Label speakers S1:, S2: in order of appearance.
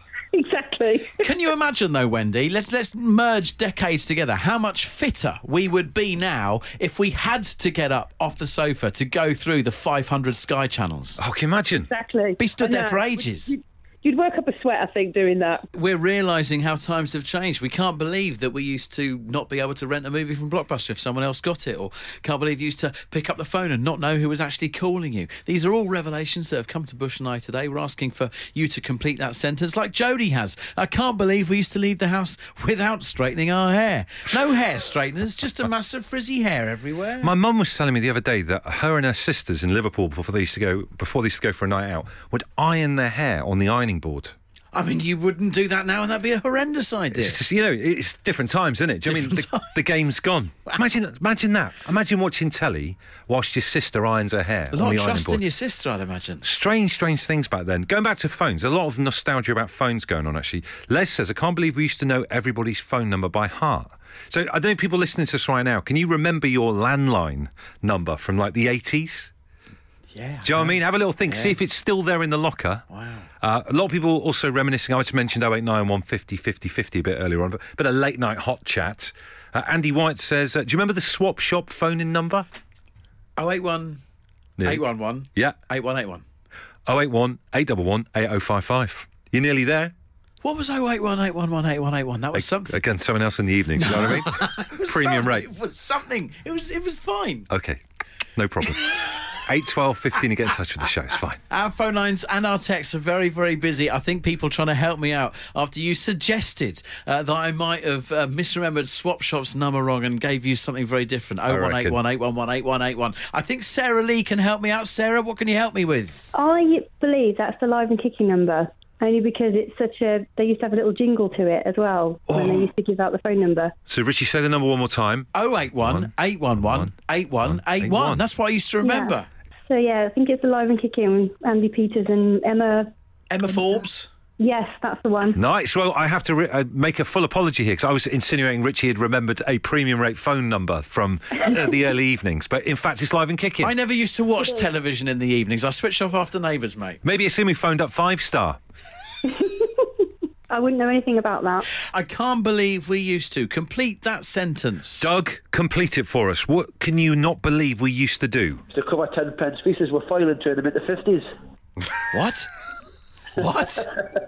S1: Exactly.
S2: Can you imagine though, Wendy? Let's let's merge decades together. How much fitter we would be now if we had to get up off the sofa to go through the 500 Sky channels.
S3: Oh, can you imagine?
S1: Exactly.
S2: Be stood
S1: I
S2: there
S4: uh,
S1: know.
S2: for ages.
S1: You'd work up a sweat, I think, doing that.
S2: We're realising how times have changed. We can't believe that we used to not be able to rent a movie from Blockbuster if someone else got it, or can't believe you used to pick up the phone and not know who was actually calling you. These are all revelations that have come to Bush and I today. We're asking for you to complete that sentence like Jody has. I can't believe we used to leave the house without straightening our hair. No hair straighteners, just a mass of frizzy hair everywhere.
S3: Mm. My mum was telling me the other day that her and her sisters in Liverpool before they used to go before they used to go for a night out would iron their hair on the ironing board.
S2: I mean, you wouldn't do that now, and that'd be a horrendous idea.
S3: It's just, you know, it's different times, isn't it? Do you know what
S2: Different
S3: I mean the, the game's gone? Imagine, imagine that. Imagine watching telly whilst your sister irons her hair
S2: A
S3: on
S2: lot
S3: the
S2: of
S3: ironing
S2: trust in
S3: board.
S2: your sister, I'd imagine.
S3: Strange, strange things back then. Going back to phones, a lot of nostalgia about phones going on, actually. Les says, I can't believe we used to know everybody's phone number by heart. So I don't know, people listening to us right now, can you remember your landline number from like the 80s?
S2: Yeah.
S3: Do you know what I mean? Have a little think. See if it's still there in the locker.
S2: Wow.
S3: Uh, a lot of people also reminiscing. I just mentioned 0891 50 50 50 a bit earlier on, but, but a late night hot chat. Uh, Andy White says, uh, Do you remember the swap shop phone in number?
S2: Oh eight one,
S3: Nearly.
S2: eight one one,
S3: Yeah.
S2: eight one eight one.
S3: 081 811 8055. You're nearly there.
S2: What was 08181181181? That was something.
S3: Again, someone else in the evening. Do you know what I mean? Premium
S2: Something.
S3: rate.
S2: It was something. It was it was fine.
S3: Okay. No problem. 812 15 to get in touch with the show. It's fine.
S2: Our phone lines and our texts are very, very busy. I think people trying to help me out after you suggested uh, that I might have uh, misremembered Swap Shop's number wrong and gave you something very different.
S3: reckon.
S2: 01818118181. I think Sarah Lee can help me out. Sarah, what can you help me with?
S5: I believe that's the live and kicking number, only because it's such a. They used to have a little jingle to it as well when they used to give out the phone number.
S3: So, Richie, say the number one more time.
S2: 081 811 8181. That's what I used to remember.
S5: So yeah, I think it's the live and kicking. Andy Peters and Emma.
S2: Emma Forbes.
S5: Yes, that's the one.
S3: Nice. Well, I have to re- uh, make a full apology here because I was insinuating Richie had remembered a premium rate phone number from uh, the early evenings, but in fact, it's live and kicking.
S2: I never used to watch television in the evenings. I switched off after Neighbours, mate.
S3: Maybe it's him who phoned up five star.
S5: I wouldn't know anything about that.
S2: I can't believe we used to. Complete that sentence.
S3: Doug, complete it for us. What can you not believe we used to do?
S6: to cover ten pence pieces were filing to them in the fifties.
S2: What? what?